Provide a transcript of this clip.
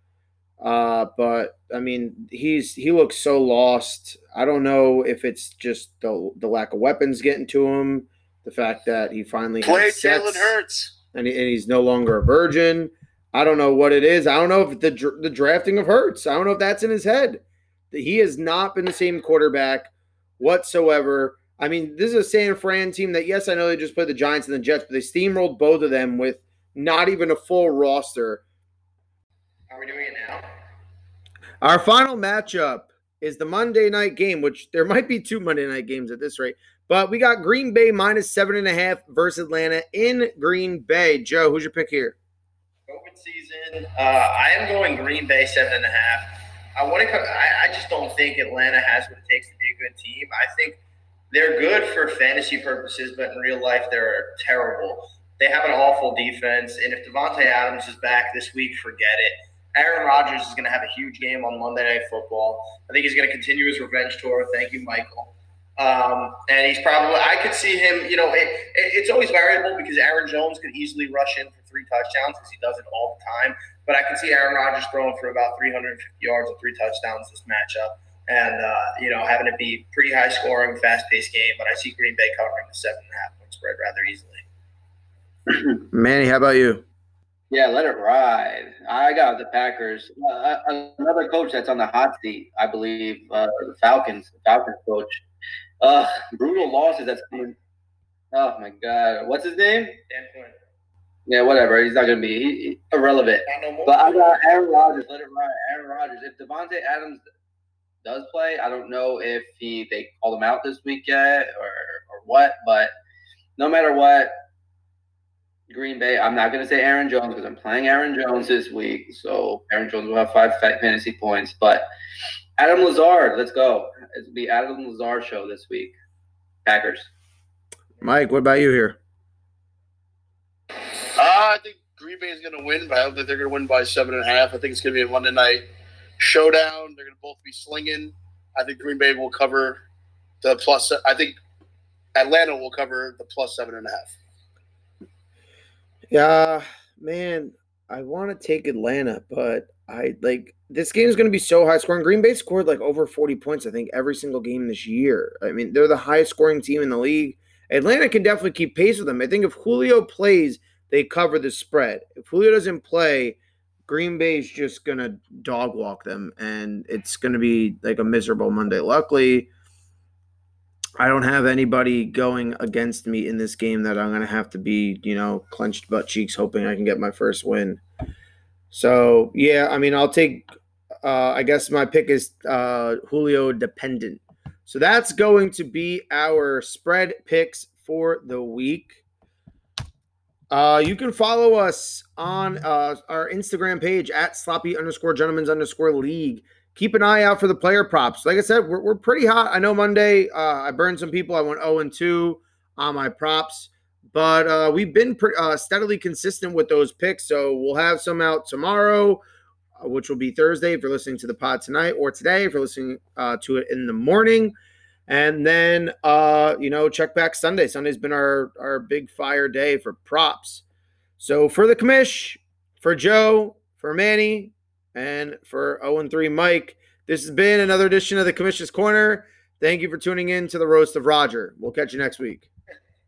uh, but I mean, he's he looks so lost. I don't know if it's just the the lack of weapons getting to him, the fact that he finally play Jalen Hurts, and, he, and he's no longer a virgin. I don't know what it is. I don't know if the the drafting of Hurts. I don't know if that's in his head. He has not been the same quarterback whatsoever. I mean, this is a San Fran team that, yes, I know they just played the Giants and the Jets, but they steamrolled both of them with not even a full roster. Are we doing it now? Our final matchup is the Monday night game, which there might be two Monday night games at this rate. But we got Green Bay minus seven and a half versus Atlanta in Green Bay. Joe, who's your pick here? COVID season. Uh, I am going Green Bay seven and a half. I want to. I, I just don't think Atlanta has what it takes to be a good team. I think they're good for fantasy purposes, but in real life, they're terrible. They have an awful defense, and if Davante Adams is back this week, forget it. Aaron Rodgers is going to have a huge game on Monday Night Football. I think he's going to continue his revenge tour. Thank you, Michael. Um, and he's probably, I could see him, you know, it, it, it's always variable because Aaron Jones could easily rush in for three touchdowns because he does it all the time. But I could see Aaron Rodgers throwing for about 350 yards and three touchdowns this matchup and uh, you know having it be pretty high scoring, fast paced game. But I see Green Bay covering the seven and a half point spread rather easily. Manny, how about you? Yeah, let it ride. I got the Packers. Uh, uh another coach that's on the hot seat, I believe, uh, the Falcons, the Falcons coach. Uh, brutal losses that's coming. Oh my God, what's his name? Dan Quinn. Yeah, whatever. He's not gonna be he, he- irrelevant. No. But I got Aaron Rodgers. Let it ride. Aaron Rodgers. If Davante Adams does play, I don't know if he they called him out this week yet or or what. But no matter what, Green Bay. I'm not gonna say Aaron Jones because I'm playing Aaron Jones this week. So Aaron Jones will have five fantasy points. But Adam Lazard, let's go. It'll be Adam Lazard show this week. Packers. Mike, what about you here? Uh, I think Green Bay is going to win, but I don't think they're going to win by seven and a half. I think it's going to be a Monday night showdown. They're going to both be slinging. I think Green Bay will cover the plus. I think Atlanta will cover the plus seven and a half. Yeah, man, I want to take Atlanta, but I like this game is going to be so high scoring. Green Bay scored like over 40 points, I think, every single game this year. I mean, they're the highest scoring team in the league. Atlanta can definitely keep pace with them. I think if Julio plays, they cover the spread. If Julio doesn't play, Green Bay's just going to dog walk them, and it's going to be like a miserable Monday. Luckily, I don't have anybody going against me in this game that I'm going to have to be, you know, clenched butt cheeks hoping I can get my first win. So, yeah, I mean, I'll take, uh, I guess my pick is uh, Julio dependent. So that's going to be our spread picks for the week. Uh, you can follow us on uh, our Instagram page at sloppy underscore gentlemen's underscore league keep an eye out for the player props. Like I said, we're, we're pretty hot. I know Monday uh, I burned some people. I went 0 and 2 on my props, but uh, we've been pre- uh, steadily consistent with those picks. So we'll have some out tomorrow, uh, which will be Thursday if you're listening to the pod tonight, or today if you're listening uh, to it in the morning. And then, uh, you know, check back Sunday. Sunday's been our, our big fire day for props. So for the commish, for Joe, for Manny, and for 0 and 3 Mike. This has been another edition of the Commissioner's Corner. Thank you for tuning in to the Roast of Roger. We'll catch you next week.